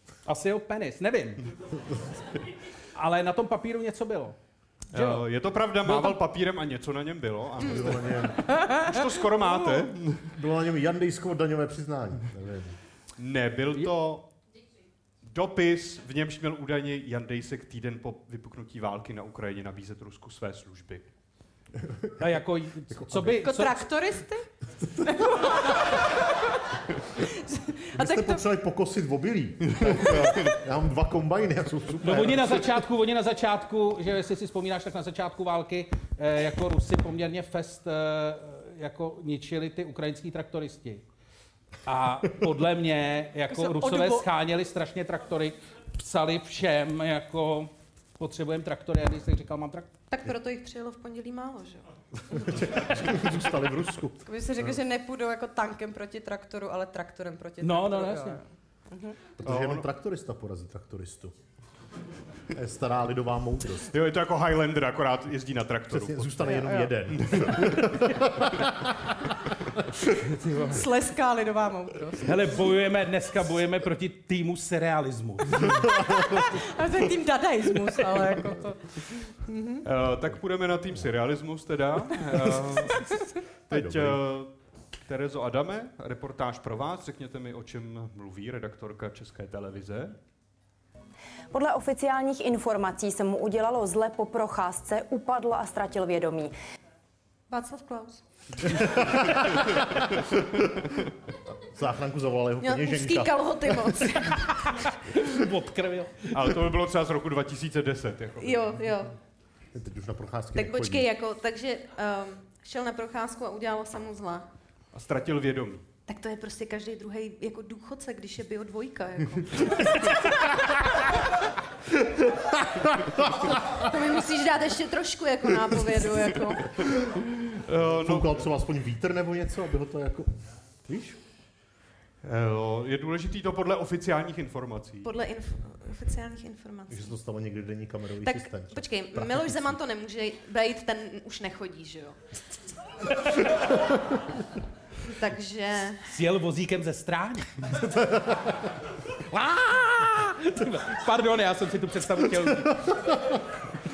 Asi jeho penis, nevím. Ale na tom papíru něco bylo. Že jo? Eh, Je to pravda, Byl mával tam- papírem a něco na něm bylo. Ano. Bylo na něm, Už to skoro máte. bylo na něm Jandejskovo daňové přiznání. Nevím. Ne, byl to dopis, v němž měl údajně Jan Dejsek týden po vypuknutí války na Ukrajině nabízet Rusku své služby. A jako, co by, Jako co, traktoristy? Vy jste potřebovali pokosit v obilí. Tak, Já mám dva kombajny, a jsou super. No oni na začátku, oni na začátku, že jestli si vzpomínáš, tak na začátku války eh, jako Rusy poměrně fest eh, jako ničili ty ukrajinský traktoristi. A podle mě, jako se Rusové odvo- scháněli strašně traktory, psali všem, jako potřebujeme traktory, a když jsem říkal, mám traktor. Tak proto jich přijelo v pondělí málo, že jo? Zůstali v Rusku. Kdyby se řekl, že nepůjdou jako tankem proti traktoru, ale traktorem proti No, traktoru. no, jo, jasně. jo. Protože jenom traktorista porazí traktoristu. Je stará lidová moudrost. Jo, je to jako Highlander, akorát jezdí na traktoru. Přesně, zůstane jenom jo. jeden. Sleská lidová moudrost. Hele, bojujeme, dneska bojujeme proti týmu serialismu. A to je tým dadaismus, ale jako to... Uh, tak půjdeme na tým surrealismus teda. Uh, teď uh, Terezo Adame, reportáž pro vás. Řekněte mi, o čem mluví redaktorka České televize. Podle oficiálních informací se mu udělalo zle po procházce, upadl a ztratil vědomí. Václav Klaus. Záchranku zavolal jeho Měl peněženka. kalhoty moc. Odkrvil. Ale to by bylo třeba z roku 2010. Jako. jo, jo. Teď už na procházky Tak nechodí. počkej, jako, takže um, šel na procházku a udělalo se mu zla. A ztratil vědomí. Tak to je prostě každý druhý jako důchodce, když je bio dvojka. Jako. to mi musíš dát ještě trošku jako nápovědu. Jako. Uh, no, Foukal třeba aspoň vítr nebo něco, aby ho to jako... Víš? uh, je důležitý to podle oficiálních informací. Podle inf- oficiálních informací. Že se to stalo někdy denní kamerový Tak systém. třeba. počkej, Miloš Zeman to nemůže být, ten už nechodí, že jo? Takže Sjel vozíkem ze stráně. Pardon, já jsem si tu představu chtěl.